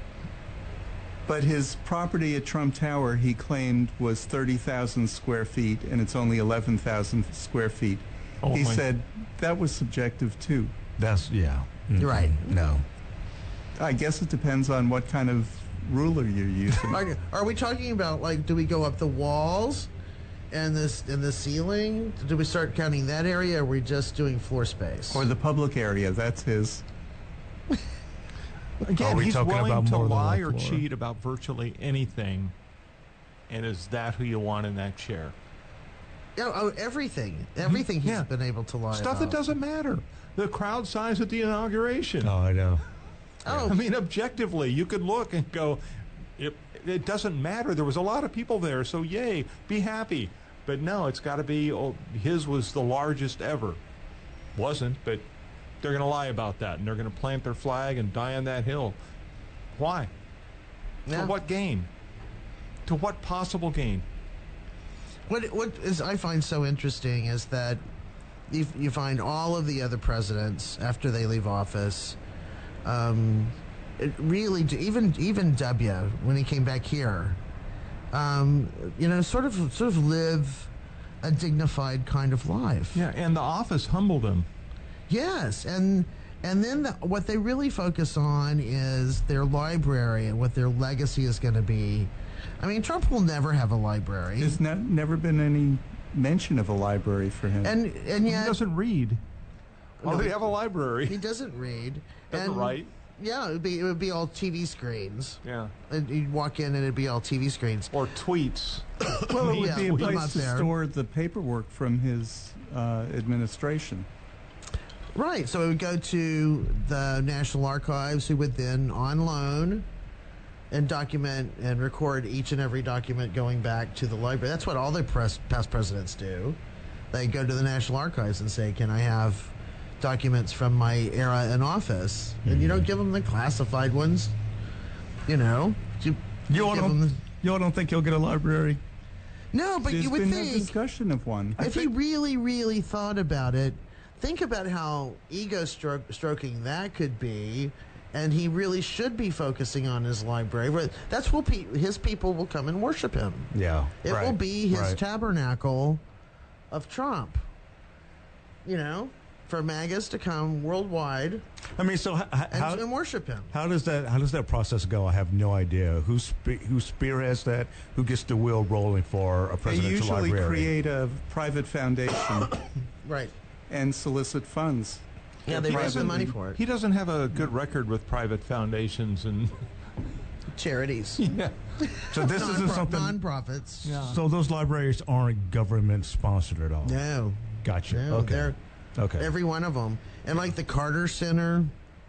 But his property at Trump Tower, he claimed, was 30,000 square feet, and it's only 11,000 square feet. Oh, he my- said that was subjective, too. That's, yeah. Mm-mm. Right. No. I guess it depends on what kind of ruler you're using. Like, are we talking about like? Do we go up the walls? And this and the ceiling. Do we start counting that area? Or are we just doing floor space? or the public area, that's his. Again, Are we he's talking willing about to more than lie one or floor? cheat about virtually anything. And is that who you want in that chair? Yeah, oh, everything, everything he's Mm-hmm. Yeah. been able to lie Stuff that about. doesn't matter. The crowd size at the inauguration. Oh, I know. Oh, I mean, objectively, you could look and go, it, it doesn't matter. There was a lot of people there, so yay, be happy. But no, it's got to be, oh, his was the largest ever. Wasn't, but they're going to lie about that and they're going to plant their flag and die on that hill. Why? yeah. To what gain? To what possible gain? What what is I find so interesting is that you, you find all of the other presidents after they leave office. Um, it really do- even even W when he came back here, um, you know, sort of sort of live a dignified kind of life. Yeah, and the office humbled him. Yes, and and then the, what they really focus on is their library and what their legacy is going to be. I mean, Trump will never have a library, There's not, never been any mention of a library for him. and and He yet doesn't read. Oh, No, they he- have a He library. doesn't read. Doesn't and, write. Yeah, it would be it would be all TV screens. Yeah. And you'd walk in and it'd be all TV screens. Or tweets. well, it would yeah, be a we're not place to there. store the paperwork from his uh, administration. Right. So it would go to the National Archives, who would then on loan and document and record each and every document going back to the library. That's what all the press, past presidents do. They go to the National Archives and say, "Can I have documents from my era in office?" And you don't give them the classified ones. You know, you, You all give them don't, the- you all don't think he'll get a library? No, but There's you would been no think discussion of one. if he really, really thought about it, think about how ego stroke, stroking that could be, and he really should be focusing on his library. But That's what pe- his people will come and worship him. Yeah. It will right, be his right. tabernacle of Trump. You know, for MAGAs to come worldwide I mean, so h- h- and, how, and worship him. How does that How does that process go? I have no idea. Who spe- Who spearheads that? Who gets the wheel rolling for a They presidential usually library? create a private foundation Right. and solicit funds. Yeah, they He raise the doesn't- money for it. He doesn't have a good record with private foundations and Charities. yeah. so this isn't Nonpro- something. Nonprofits. so those libraries aren't government sponsored at all. No. Gotcha. No, okay. they're- Okay. Every one of them. And like the Carter Center,